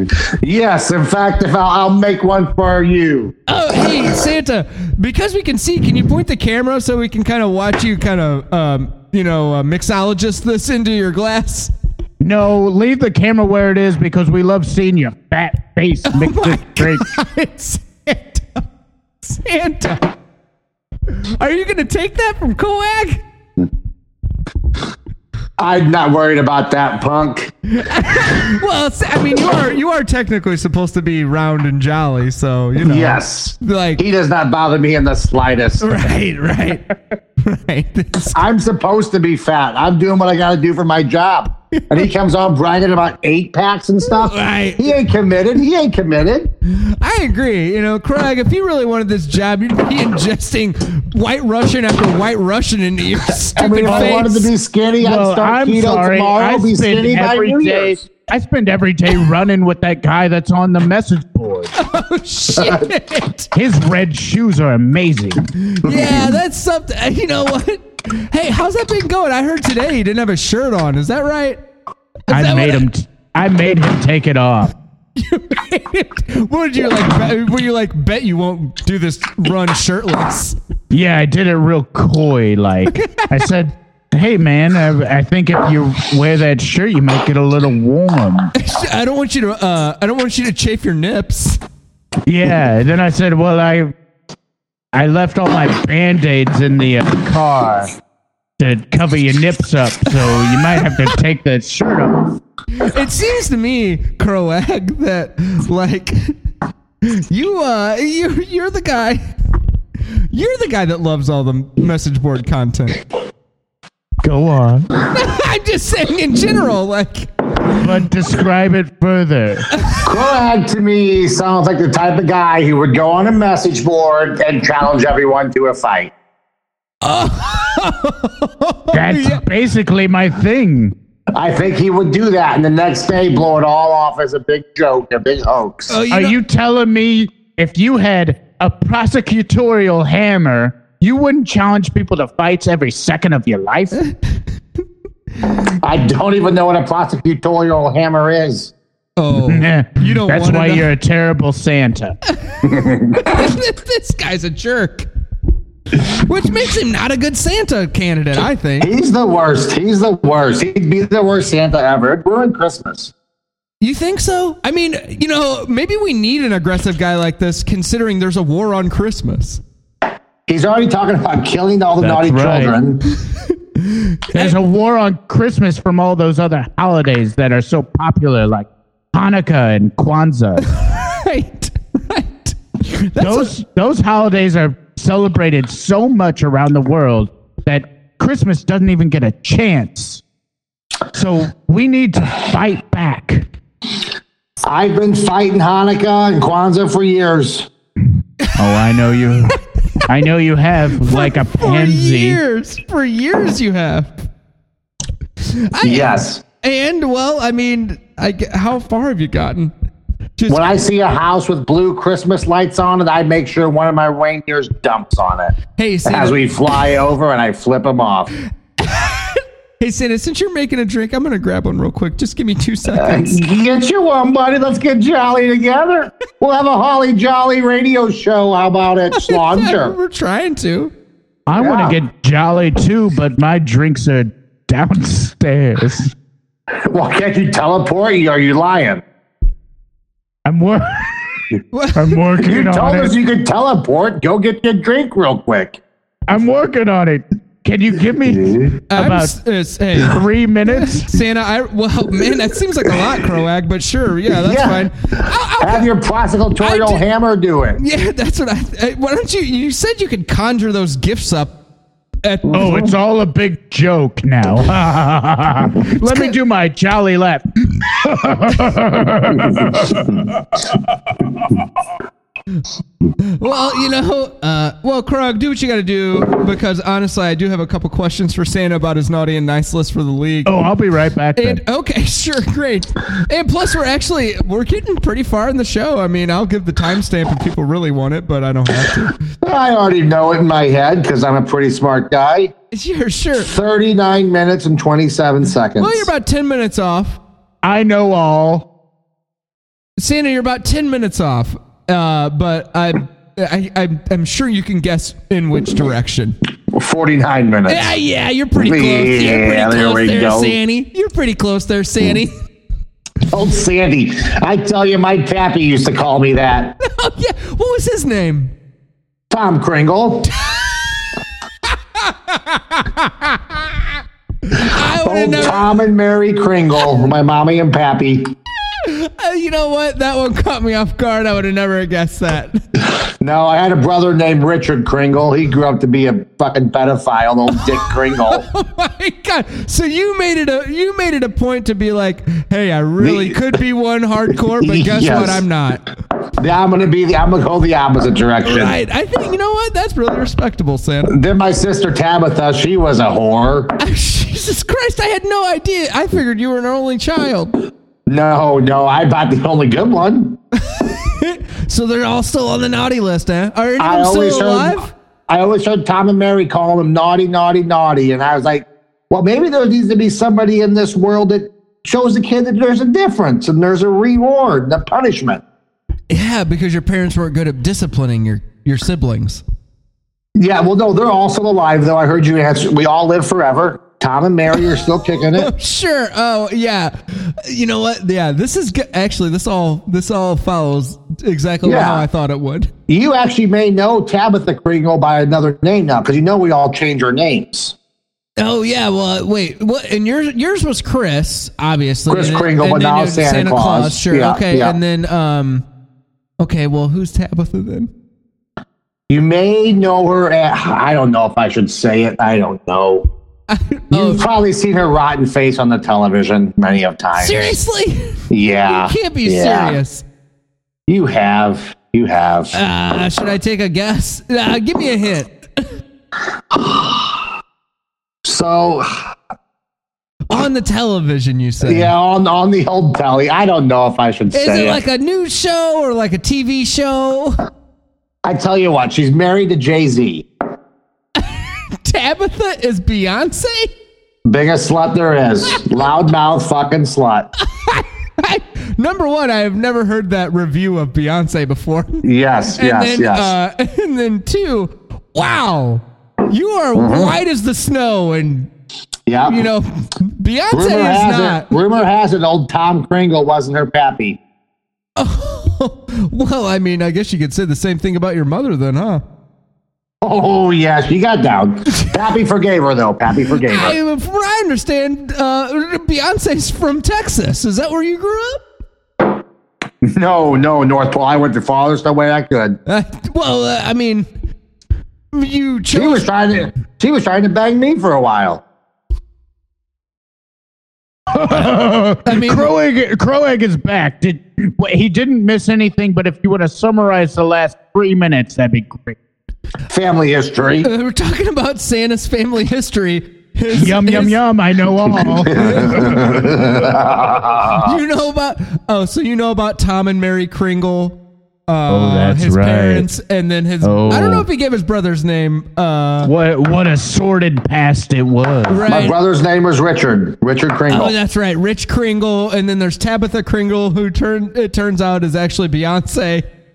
Yes, in fact, if I'll, I'll make one for you. Oh, hey Santa, because we can see, can you point the camera so we can kind of watch you, kind of, um, you know, uh, mixologist this into your glass? No, leave the camera where it is because we love seeing your fat face mixed with drink. Santa, Santa, are you gonna take that from Coag? I'm not worried about that, punk. Well, it's- I mean, you are you are technically supposed to be round and jolly, so you know. Yes. Like He does not bother me in the slightest. right, right, right. This- I'm supposed to be fat. I'm doing what I got to do for my job. And he comes on bragging about eight packs and stuff. Right. He ain't committed. He ain't committed. I agree. You know, Craig, if you really wanted this job, you'd be ingesting White Russian after White Russian into your I stupid mean, if I wanted to be face. skinny, I'd Well, start I'm keto sorry. tomorrow. I be spend skinny by every New day- Year's. I spend every day running with that guy that's on the message board. Oh shit! His red shoes are amazing. yeah, that's something. You know what? Hey, how's that been going? I heard today he didn't have a shirt on. Is that right? I that made what- him. T- I made him take it off. what did you like? Bet, were you like bet you won't do this run shirtless? Yeah, I did it real coy. Like I said, "Hey, man, I, I think if you wear that shirt, you might get a little warm." I don't want you to. Uh, I don't want you to chafe your nips. Yeah. Then I said, "Well, I I left all my band aids in the uh, car to cover your nips up, so you might have to take that shirt off." It seems to me, Croag, that like you, uh, you, you're the guy. You're the guy that loves all the message board content. Go on. I'm just saying in general, like but describe it further. Kroag to me sounds like the type of guy who would go on a message board and challenge everyone to a fight. That's basically my thing. I think he would do that, and the next day blow it all off as a big joke, a big hoax. Oh, you Are know- you telling me if you had a prosecutorial hammer, you wouldn't challenge people to fights every second of your life? I don't even know what a prosecutorial hammer is. Oh, you don't That's wanna why know. you're a terrible Santa. this guy's a jerk. Which makes him not a good Santa candidate, I think. He's the worst. He's the worst. He'd be the worst Santa ever. It ruined Christmas. You think so? I mean, you know, maybe we need an aggressive guy like this considering there's a war on Christmas. He's already talking about killing all the That's naughty right. children. There's a war on Christmas from all those other holidays that are so popular, like Hanukkah and Kwanzaa. Right. Right. those those holidays are celebrated so much around the world that Christmas doesn't even get a chance. So we need to fight back. I've been fighting Hanukkah and Kwanzaa for years. Oh, I know you. I know you have like a For pansy. years. For years you have. I, Yes. And well, I mean, I g how far have you gotten? Just When I see a house with blue Christmas lights on it, I make sure one of my reindeers dumps on it hey, Santa, as we fly over and I flip them off. hey Santa, since you're making a drink, I'm gonna grab one real quick. Just give me two seconds. Get you one, buddy. Let's get jolly together. We'll have a holly jolly radio show. How about it, Slaughter? We're trying to. I want to Yeah. get jolly too, but my drinks are downstairs. Well, can't you teleport? Are you lying? I'm wor- I'm working You on told it. us you could teleport. Go get your drink real quick. I'm working on it. Can you give me I'm About- s- it's- hey, three minutes? Santa, I well, man, that seems like a lot, Croag, but sure, yeah, that's Yeah. fine. I'll, I'll, Have your I prosecutorial did- hammer do it. yeah, that's what I. hey, Why don't you? You said you could conjure those gifts up. At, Oh, it's all a big joke now. Let me do my jolly lap. Well, you know, uh, well, Krog, do what you got to do because honestly, I do have a couple questions for Santa about his naughty and nice list for the league. Oh, I'll be right back. Then. And okay, sure, great. And plus, we're actually we're getting pretty far in the show. I mean, I'll give the timestamp if people really want it, but I don't have to. I already know it in my head because I'm a pretty smart guy. Sure, sure. 39 minutes and 27 seconds. Well, you're about ten minutes off. I know all. Santa, you're about ten minutes off, uh, but I, I, I, I'm sure you can guess in which direction. 49 minutes. Yeah, yeah, you're pretty close. you're pretty Yeah, there close we there, go. Sandy. You're pretty close there, Sandy. Old Sandy. I tell you, my pappy used to call me that. oh yeah, what was his name? Tom Kringle. I would have Old never. Tom and Mary Kringle, my mommy and pappy. Uh, you know what? That one caught me off guard. I would have never guessed that. No, I had a brother named Richard Kringle. He grew up to be a fucking pedophile, old Dick Kringle. Oh my god! So you made it a you made it a point to be like, hey, I really The- could be one hardcore, but guess Yes. what? I'm not. Yeah, I'm gonna be the I'm gonna go the opposite direction. Right? I think you know what? That's really respectable, Santa. Then my sister Tabitha, she was a whore. Jesus Christ! I had no idea. I figured you were an only child. No, no, I bought the only good one. So they're all still on the naughty list, eh? Are any of I them always still heard alive? I always heard Tom and Mary call him naughty, naughty, naughty. And I was like, well, maybe there needs to be somebody in this world that shows the kid that there's a difference and there's a reward and a punishment. Yeah, because your parents weren't good at disciplining your your siblings. Yeah, well, no, they're all still alive, though. I heard you answer. We all live forever. Tom and Mary are still kicking it. Sure. Oh, yeah. You know what? Yeah, this is good. actually this all this all follows exactly Yeah. how I thought it would. You actually may know Tabitha Kringle by another name now because you know we all change our names. Oh yeah, well uh, wait, what? And yours yours was Chris, obviously. Chris and, Kringle, but then now it was Santa Claus. Sure, Yeah, okay, yeah. and then um, okay, well who's Tabitha then? You may know her at, I don't know if I should say it. I don't know. Oh, You've probably seen her rotten face on the television many of times. Seriously? Yeah. You can't be yeah. serious. You have. You have. Uh, should I take a guess? Uh, give me a hint. so On the television, you said. yeah, on on the old telly. I don't know if I should Is say it it. like a news show or like a TV show? I tell you what, she's married to Jay Z, Tabitha is Beyonce? biggest slut there is, loudmouth fucking slut. I, number one, I have never heard that review of Beyonce before. Yes, And yes, then, yes. Uh, and then two, wow, you are Mm-hmm. white as the snow, and yeah. you know, Beyonce rumor is has not. it. Rumor has it, old Tom Kringle wasn't her pappy. well, I mean, I guess you could say the same thing about your mother, then, huh? Oh yes, she got down. Pappy forgave her though. Pappy forgave her. I, from what I understand, uh, Beyonce's from Texas. Is that where you grew up? No, no, North Pole. I went to Fallers the way I could. Uh, well, uh, I mean, you She chose. was trying to. She was trying to bang me for a while. I mean, Kroeg, Kroeg is back. Did wait, he didn't miss anything? But if you would have summarized the last three minutes, that'd be great. Family history. uh, we're talking about Santa's family history. His- Yum yum his- yum. I know all. You know about oh, so you know about Tom and Mary Kringle. Uh, Oh, that's his right. parents, and then his. Oh. I don't know if he gave his brother's name. Uh, what what a sordid past it was. My right. brother's name was Richard. Richard Kringle. Oh, that's right, Rich Kringle, and then there's Tabitha Kringle, who turn it turns out is actually Beyonce,